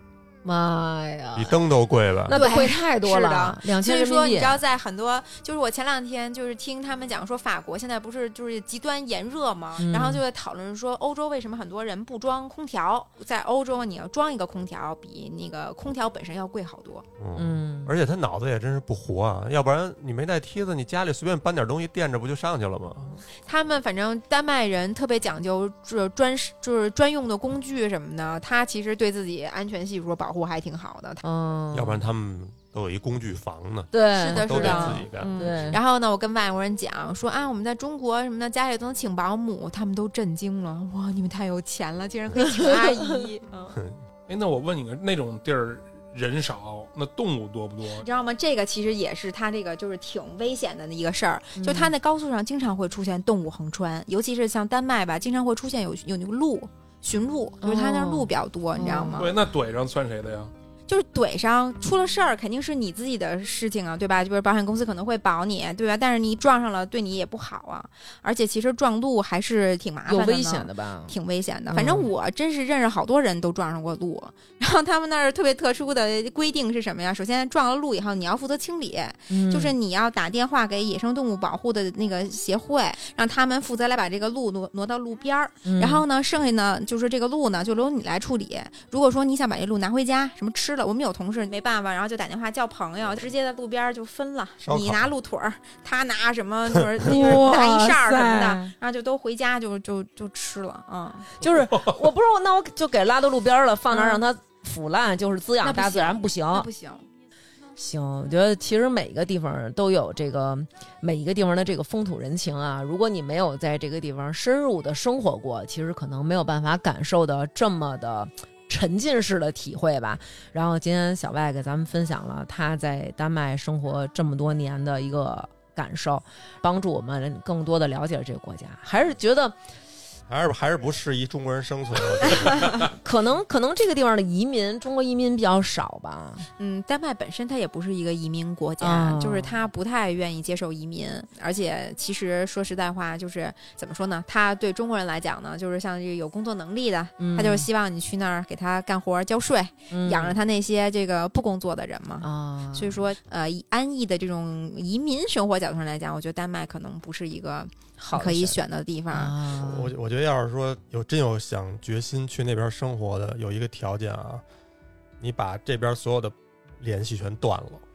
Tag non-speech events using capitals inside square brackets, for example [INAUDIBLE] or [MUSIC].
妈呀比，灯都贵吧？那贵太多了，两所千以人说，民你币知。道，在很多就是我前两天就是听他们讲说，法国现在不是就是极端炎热嘛，嗯然后就在讨论说，欧洲为什么很多人不装空调？在欧洲，你要装一个空调，比那个空调本身要贵好多。嗯，嗯，而且他脑子也真是不活啊，要不然你没带梯子，你家里随便搬点东西垫着不就上去了吗？他们反正丹麦人特别讲究，就是专就是专用的工具什么的，他其实对自己安全系数保护还挺好的。嗯，要不然他们都有一工具房呢，对是的，都是得的自己，干嗯，对然后呢，我跟外国人讲说啊，我们在中国什么的，家里都能请保姆，他们都震惊了，哇，你们太有钱了，竟然可以请阿姨，嗯。哎，那我问你个，那种地儿人少，那动物多不多？你知道吗？这个其实也是它这个就是挺危险的一个事儿，嗯就它那高速上经常会出现动物横穿，尤其是像丹麦吧，经常会出现有有那个鹿驯鹿，就是它那哦鹿比较多，你知道吗？嗯对，那怼上算谁的呀？就是怼上出了事儿，肯定是你自己的事情啊，对吧？就是保险公司可能会保你，对吧？但是你撞上了，对你也不好啊。而且其实撞路还是挺麻烦有的，危险，的吧？挺危险的。嗯反正我真是认识好多人都撞上过路， [LAUGHS] 然后他们那儿特别特殊的规定是什么呀？首先撞了路以后，你要负责清理，嗯就是你要打电话给野生动物保护的那个协会，让他们负责来把这个路挪挪到路边儿。嗯然后呢，剩下呢就是这个路呢，就由你来处理。如果说你想把这路拿回家，什么吃了，我们有同事没办法，然后就打电话叫朋友，直接在路边儿就分了。烧烤你拿鹿腿儿，他拿什么就是就是拿一扇儿什么的，哎哇塞然后就都回家就就就吃了啊。嗯 [LAUGHS] 就是我不是我，那我就给拉到路边儿了，放那儿嗯让它腐烂，就是滋那养不大自行然不行。那不行，行，我觉得其实每一个地方都有这个每一个地方的这个风土人情啊。如果你没有在这个地方深入的生活过，其实可能没有办法感受的这么的。沉浸式的体会吧。然后今天小外给咱们分享了他在丹麦生活这么多年的一个感受，帮助我们更多的了解这个国家。还是觉得还是还是不适宜中国人生存。啊我觉得可能可能这个地方的移民，中国移民比较少吧。嗯，丹麦本身它也不是一个移民国家，哦就是它不太愿意接受移民，而且其实说实在话，就是怎么说呢？它对中国人来讲呢，就是像这个有工作能力的，嗯他就是希望你去那儿给他干活、交税，养着他他那些这个不工作的人嘛。啊，所以说，呃，以安逸的这种移民生活角度上来讲，我觉得丹麦可能不是一个好的可以选选的地择方。啊，我我觉得要是说有真有想决心去那边生活的，有一个条件啊，你把这边所有的联系全断了，